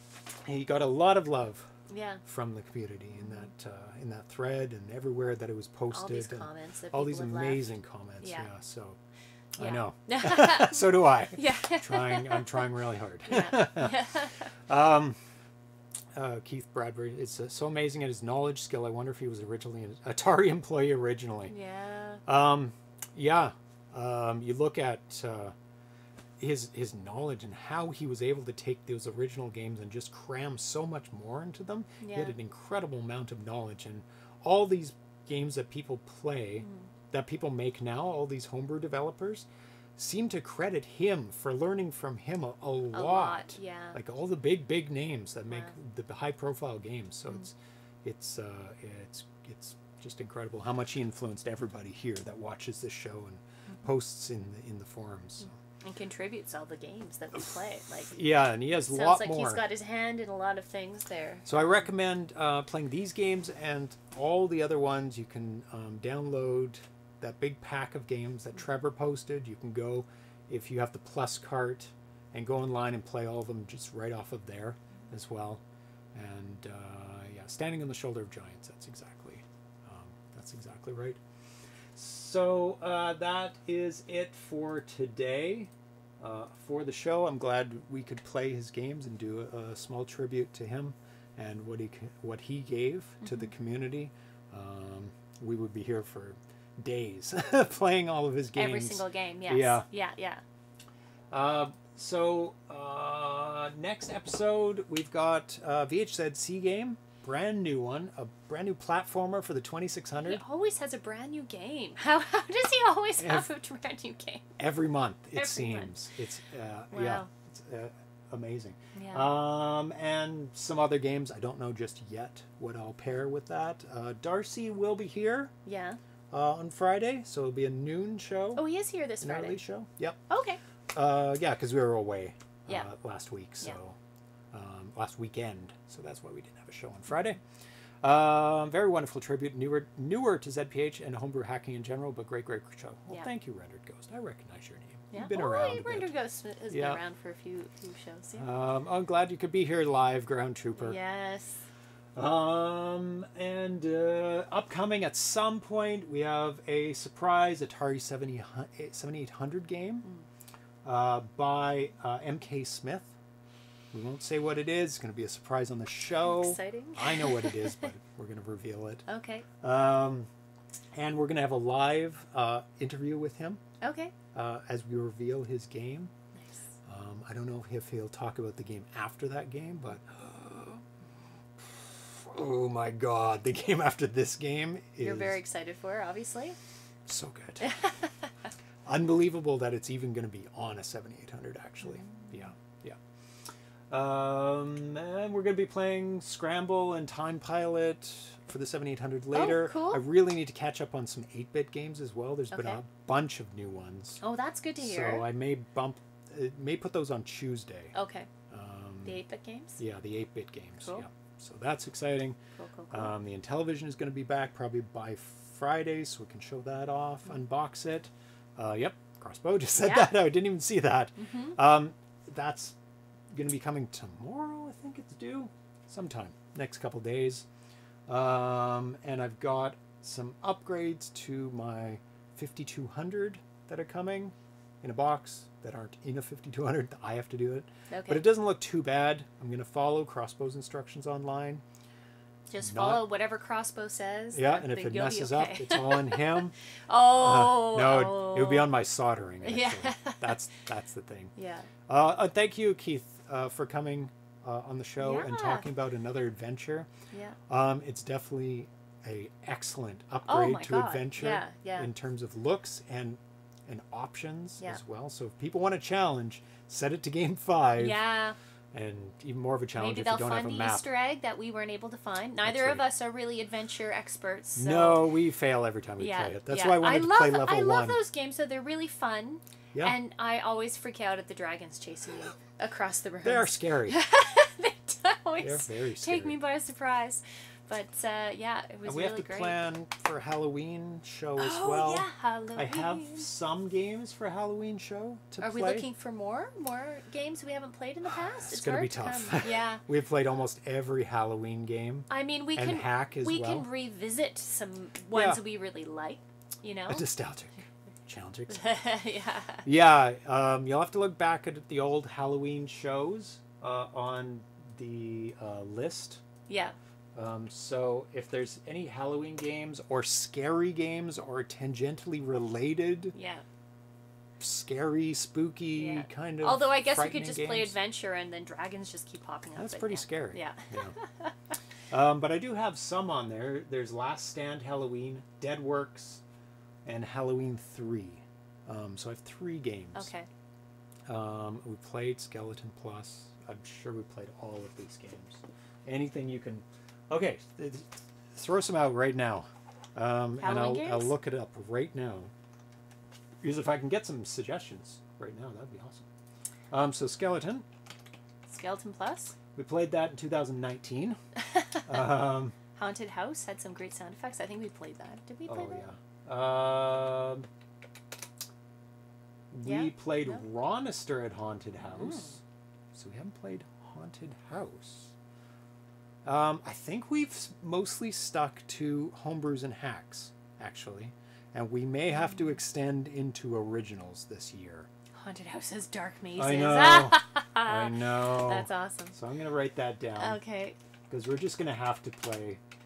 he got a lot of love Yeah. from the community in that uh, in that thread and everywhere that it was posted. All these comments all these have left. amazing comments. Yeah. Yeah. so I know. so do I. Yeah. trying. I'm trying really hard. yeah. Um, uh, Keith Bradbury. It's uh, so amazing at his knowledge skill. I wonder if he was originally an Atari employee originally. yeah. Um, yeah. Um, you look at uh, his his knowledge and how he was able to take those original games and just cram so much more into them. He had an incredible amount of knowledge, and all these games that people play, Mm. that people make now, all these homebrew developers, seem to credit him for learning from him a, a, lot. lot, yeah. Like all the big big names that make Yeah. the high profile games. Mm. So it's it's uh, it's it's just incredible how much he influenced everybody here that watches this show and Mm-hmm. posts in the in the forums. And contributes all the games that we play. Like Yeah, and he has a sounds lot like more. he's got his hand in a lot of things there. So I recommend uh, playing these games and all the other ones. You can um, download that big pack of games that Trebor posted. You can go if you have the PlusCart and go online and play all of them just right off of there as well. And uh, yeah, standing on the shoulder of giants. That's exactly um, that's exactly right. So uh, that is it for today. Uh, for the show, I'm glad we could play his games and do a, a small tribute to him and what he what he gave to the community. Um, we would be here for days playing all of his games. Every single game, yes. Yeah. Yeah, yeah. Uh, so uh, next episode we've got uh, VHZC game, brand new one, a brand new platformer for the 2600. He always has a brand new game. How, how does he always have a brand new game? every month it Every seems month. it's uh, yeah it's uh, amazing Yeah. um and some other games i don't know just yet what i'll pair with that uh, darcy will be here yeah. uh, on Friday, so it'll be a noon show. Oh, he is here this an early show. Yep. Okay. Uh, yeah, because we were away Yeah. uh, last week, so Yeah. um, last weekend, so that's why we didn't have a show on Friday. Um, very wonderful tribute, newer newer to ZPH and homebrew hacking in general, but great, great show. Well, Yeah. thank you, Rendered Ghost. I recognize your name. Yeah. You've been oh, around. yeah, a Render bit. Ghost has Yeah. been around for a few few shows. Yeah. Um, I'm glad you could be here live, Ground Trooper. yes. Um, and uh, upcoming at some point, we have a surprise Atari 70, 7800 game uh, by uh, MK Smith. We won't say what it is. It's going to be a surprise on the show. Exciting. I know what it is, but we're going to reveal it. Okay. Um, and we're going to have a live uh, interview with him Okay. uh, as we reveal his game. Nice. Um, I don't know if he'll talk about the game after that game, but oh my god, the game after this game is You're very excited for it, obviously. so good. Unbelievable that it's even going to be on a 7800. Actually, yeah, yeah. Um, and we're going to be playing Scramble and Time Pilot for the 7800 later. Oh, cool. I really need to catch up on some 8-bit games as well. There's been a bunch of new ones. Oh, that's good to hear. So I may bump, uh, may put those on Tuesday. okay. Um, The 8 bit games? yeah, the 8-bit games. Cool. Yeah. So that's exciting. Cool, cool, cool. Um, the Intellivision is going to be back probably by Friday, so we can show that off, unbox it. Uh, yep, Crossbow just said Yeah. that. I didn't even see that. Mhm. Um, that's going to be coming tomorrow. I think it's due sometime next couple days. Um, and I've got some upgrades to my 5200 that are coming in a box that aren't in a 5200. I have to do it, okay. but it doesn't look too bad. I'm going to follow Crossbow's instructions online. Just not- follow whatever Crossbow says. Yeah, and if it messes okay. up, it's all on him. oh. Uh, no, it, oh. it would be on my soldering. Actually. Yeah. that's that's the thing. Yeah. Uh, uh, thank you, Keith, uh, for coming uh, on the show and talking about another adventure. Yeah. Um, it's definitely a excellent Oh upgrade my to God. adventure Yeah, yeah. in terms of looks and and options Yeah. as well. So if people want a challenge, set it to game five. Yeah. And even more of a challenge Maybe if they'll you don't find have a the map. Easter egg that we weren't able to find. Neither of us are really adventure experts. So. No, we fail every time we Yeah, play it. That's yeah. why I wanted love, to play level I one. love those games, so they're really fun. Yeah. And I always freak out at the dragons chasing me across the room. they are scary. they always They're very take me by surprise. But uh, yeah, it was And we really have to great. plan for Halloween show as well. oh well. yeah, Halloween. I have some games for Halloween show to play. Are play. we looking for more more games we haven't played in the past? It's, gonna be to tough. come. Yeah. We've played almost every Halloween game. I mean, we can hack as we well. can revisit some ones Yeah. we really like. You know. A nostalgic, challenging. yeah. yeah, um, you'll have to look back at the old Halloween shows uh, on the uh, list. Yeah. Um, so if there's any Halloween games or scary games or tangentially related, Yeah. scary, spooky Yeah. kind of. Although I guess we could just play adventure and then dragons just keep popping up. That's pretty yeah. scary. Yeah. Yeah. um, but I do have some on there. There's Last Stand Halloween, Dead Works, and Halloween 3. Um, so I have three games. Okay. Um, we played Skeleton Plus. I'm sure we played all of these games. Anything you can. Okay, th- throw some out right now. Um, and I'll, Halloween I'll look it up right now. Because if I can get some suggestions right now, that'd be awesome. Um, so Skeleton, Skeleton Plus. we played that in 2019. um, Haunted House had some great sound effects. I think we played that. Did we play oh that? yeah. Um, Yeah? we played No? Hmm. Ronister at Haunted House. So we haven't played Haunted House. Um, I think we've mostly stuck to homebrews and hacks, actually. And we may have Hmm. to extend into originals this year. Haunted House has dark mazes. I know. I know. That's awesome. So I'm going to write that down. Okay. Because we're just going to have to play.